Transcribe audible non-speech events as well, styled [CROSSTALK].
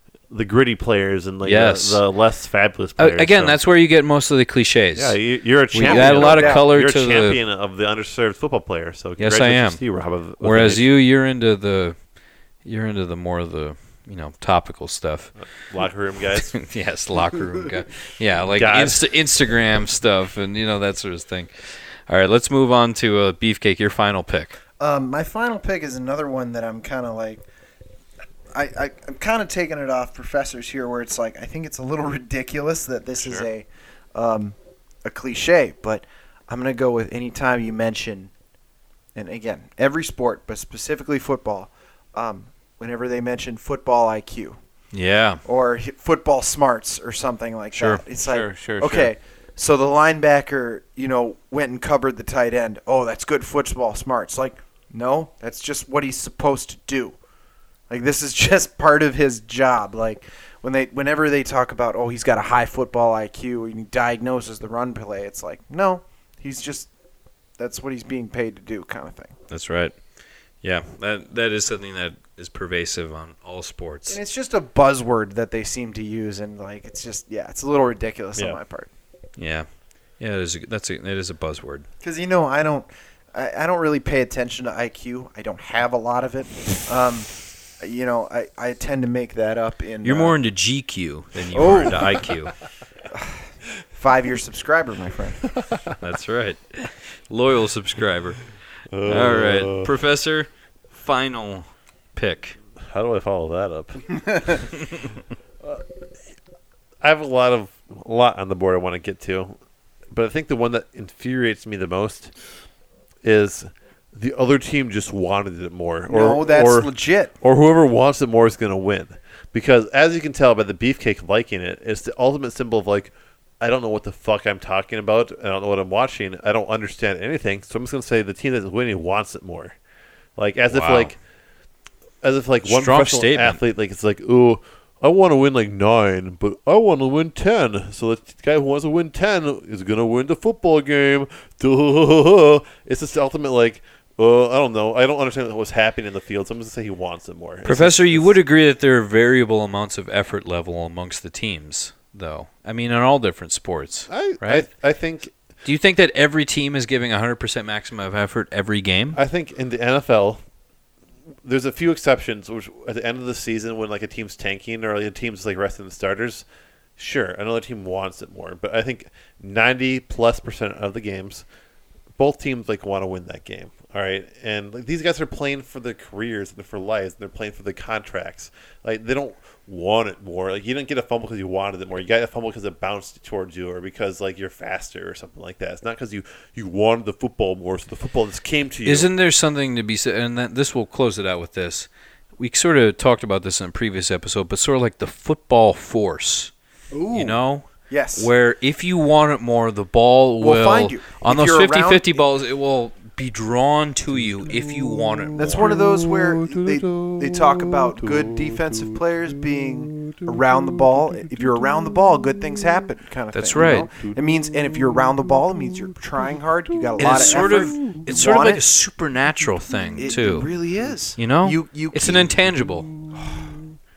the gritty players and like Yes. the, the less fabulous Uh, players. again, so- that's where you get most of the cliches. yeah. You, you're a we champion. add a lot No of doubt. color you're a to the. champion of the underserved football player. So Yes, I am. congratulations to you, Rob, of- of Whereas the- you, you're into the, you're into the more of the, you know, topical stuff. locker room guys. [LAUGHS] yes, locker room guy. [LAUGHS] Yeah, like God. Insta- Instagram stuff and you know that sort of thing. All right, let's move on to uh, beefcake. Your final pick. Um, my final pick is another one that I'm kind of like. I, I, I'm kind of taking it off professors here, where it's like I think it's a little [LAUGHS] ridiculous that this is a, um, a cliche, but I'm gonna go with any time you mention, and again every sport, but specifically football, um, whenever they mention football IQ Yeah, or [LAUGHS] h- football smarts or something like Sure, that. It's like sure, sure, okay, so the linebacker, you know, went and covered the tight end. Oh, that's good football smarts. Like, no, that's just what he's supposed to do. Like this is [LAUGHS] just part of his job. Like when they whenever they talk about oh he's got a high football IQ and he diagnoses the run play, it's like, no, he's just that's what he's being paid to do kind of thing. that's right. Yeah, that that is something that is pervasive on all sports. And it's just a buzzword that they seem to use and like it's just yeah, it's a little ridiculous Yeah. on my part. Yeah, yeah, it is a, that's a, it is a buzzword. Because you know, I don't, I, I don't really pay attention to IQ. I don't have a lot of it. Um, you know, I, I tend to make that up in You're uh, more into GQ than you Oh. are into IQ. five year subscriber, my friend. [LAUGHS] That's right, loyal subscriber. All right, professor. Final pick. How do I follow that up? [LAUGHS] I have a lot of a lot on the board I want to get to, but I think the one that infuriates me the most is the other team just wanted it more, or no, that's or, legit. or whoever wants it more is going to win. Because as you can tell by the beefcake liking it, it's the ultimate symbol of like, I don't know what the fuck I'm talking about. I don't know what I'm watching. I don't understand anything. So I'm just going to say the team that's winning wants it more. Like as if Wow. like, as if like one Strong professional statement. athlete like it's like, ooh, I want to win like nine, but I want to win ten. So the guy who wants to win ten is going to win the football game. [LAUGHS] Duh. It's just the ultimate like. Uh, I don't know. I don't understand what's happening in the field. So I'm just gonna say he wants it more. It's just- Professor, you would agree that there are variable amounts of effort level amongst the teams, though. I mean, in all different sports, I, right? I I think Do you think that every team is giving 100% maximum of effort every game? I think in the NFL, there's a few exceptions. Which at the end of the season, when like a team's tanking or like, a team's like resting the starters, sure, another team wants it more. But I think 90 plus percent of the games, both teams like want to win that game. All right, and like these guys are playing for their careers and for lives, and they're playing for the contracts. Like they don't want it more. Like you didn't get a fumble because you wanted it more. You got a fumble because it bounced towards you, or because like you're faster or something like that. It's not because you you wanted the football more, so the football just came to you. Isn't there something to be said? And that, this will close it out with this. We sort of talked about this in a previous episode, but sort of like the football force, you know? Yes. Where if you want it more, the ball will, Will find you. on If those you're 50 50 around- balls, it will be drawn to you if you want it That's more. one of those where they, they talk about good defensive players being around the ball. If you're around the ball, good things happen, kind of That's thing. you know? It means, and if you're around the ball, it means you're trying hard. You got a And lot it's of sort effort. of you it's sort of want like a it. supernatural thing It- too. It really is. you know, you you. it's keep, an intangible.